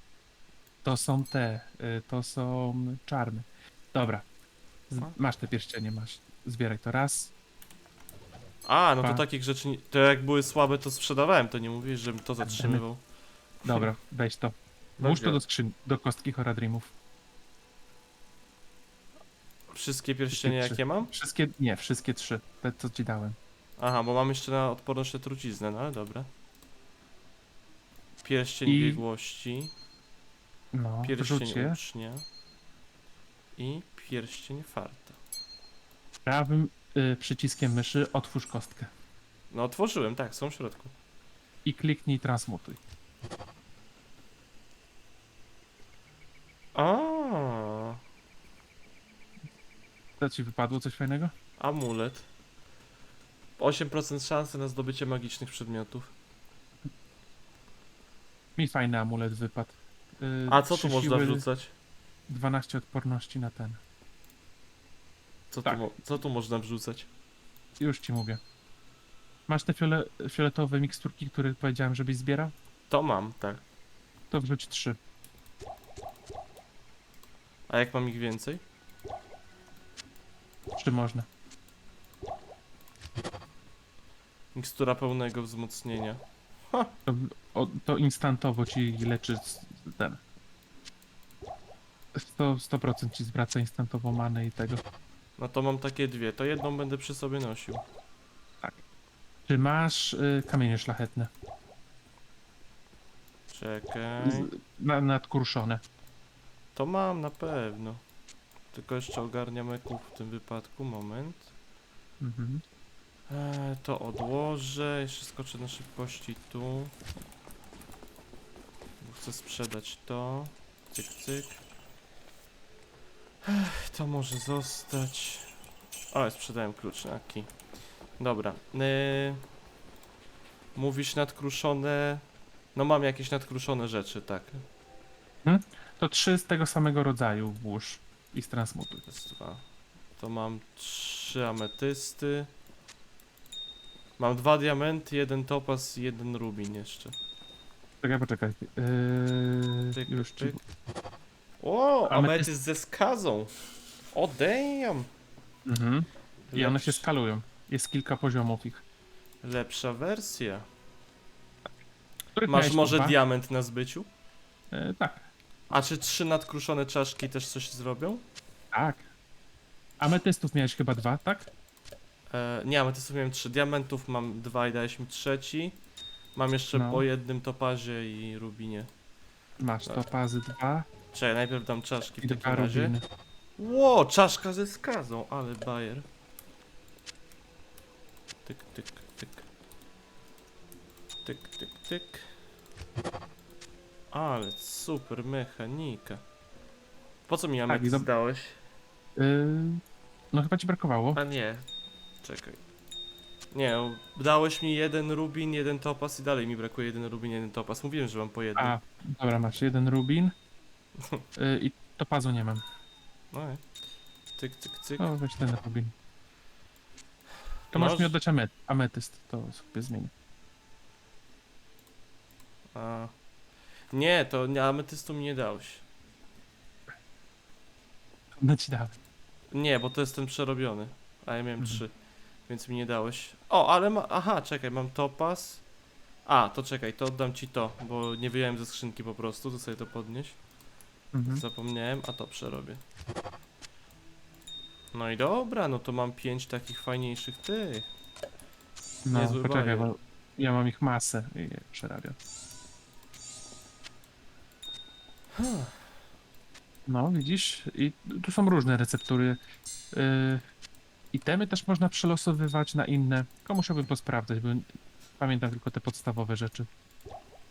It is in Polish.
To są te, y, to są czarne. Dobra. Z, A? masz te pierścienie, masz. Zbieraj to raz. A, no to Pa. takich rzeczy, nie... to jak były słabe, to sprzedawałem, to nie mówisz, żebym to zatrzymywał. Dobra, weź to. Włóż to do skrzyn, do kostki Horadrimów. Wszystkie pierścienie Wszystkie jakie mam? Wszystkie, nie, wszystkie trzy. Te, co ci dałem. Aha, bo mam jeszcze na odporność na truciznę, no ale dobra. Pierścień I- biegłości, No, pierścień wrzuć je. ucznia i pierścień farta. Prawym y, przyciskiem myszy otwórz kostkę. No otworzyłem, tak, są w środku. I kliknij transmutuj. A, To ci wypadło coś fajnego? amulet. 8% szansy na zdobycie magicznych przedmiotów. Mi fajny amulet wypadł. Y, A co trzy tu można siły, wrzucać? 12 odporności na ten. Co, Tak. tu, mo- co tu można wrzucać? Już ci mówię. Masz te fiole, fioletowe miksturki, które powiedziałem, żebyś zbierał? To mam, tak. To wrzuć trzy. A jak mam ich więcej? Trzy można. Mikstura pełnego wzmocnienia. To, o, to instantowo ci leczy s- ten. 100%, 100% ci zwraca instantowo manę i tego. No to mam takie dwie, to jedną będę przy sobie nosił. Czy masz y, kamienie szlachetne? Czekaj. Z, na, nadkruszone. To mam na pewno. Tylko jeszcze ogarniam eku w tym wypadku, moment. Mhm. Eee, to odłożę, jeszcze skoczę na szybkości tu. Bo Chcę sprzedać to. Cyk, cyk. Ech, to może zostać. O, sprzedałem klucz na key. Dobra. Eee, mówisz nadkruszone. No mam jakieś nadkruszone rzeczy, tak. To trzy z tego samego rodzaju włóż i transmutuj. Raz, dwa. To mam trzy ametysty. Mam dwa diamenty, jeden topaz i jeden rubin jeszcze. Czekaj, poczekaj. Yy, Tyk, już ci... tyk. O, Ametyst- ametyst ze skazą. O, damn. Mhm. I one się skalują. Jest kilka poziomów ich. Lepsza wersja. Których Masz miałeś może diament na zbyciu? E, tak, A czy trzy nadkruszone czaszki też coś zrobią? tak. Ametystów miałeś chyba dwa, tak? E, nie, ametystów miałem trzy. Diamentów mam dwa i dałeś mi trzeci. Mam jeszcze No. po jednym topazie i rubinie. Masz Tak. topazy dwa Czekaj, najpierw dam czaszki w i takim razie. Ło, czaszka ze skazą, ale bajer. Tyk, tyk, tyk. Tyk, tyk, tyk. Ale super mechanika. Po co mi Tak, i ametyst zob- dałeś? Yy, no chyba ci brakowało. A nie, czekaj. Nie, dałeś mi jeden rubin, jeden topas i dalej mi brakuje jeden rubin, jeden topas. Mówiłem, że mam po jednym. A, dobra, masz jeden rubin. Yy, I topazu nie mam. No nie. Tyk, tyk, cyk. No weź ten rubin. To Masz? możesz mi oddać amet ametyst, to sobie zmienię. A. Nie, to nie, ametystu mi nie dałeś. No ci dałem. Nie, bo to jest ten przerobiony. A ja miałem Mhm. trzy, więc mi nie dałeś. O, ale ma. Aha, czekaj, mam topas. A, to czekaj, to oddam ci to, bo nie wyjąłem ze skrzynki po prostu, to sobie to podnieś. Mhm. Zapomniałem, a to przerobię. No i dobra, no to mam pięć takich fajniejszych tych. No, niezły poczekaj, bajer. bo ja mam ich masę i je przerabiam. No, widzisz? I tu są różne receptury. Yy, itemy też można przelosowywać na inne. Tylko musiałbym posprawdzać, bo pamiętam tylko te podstawowe rzeczy.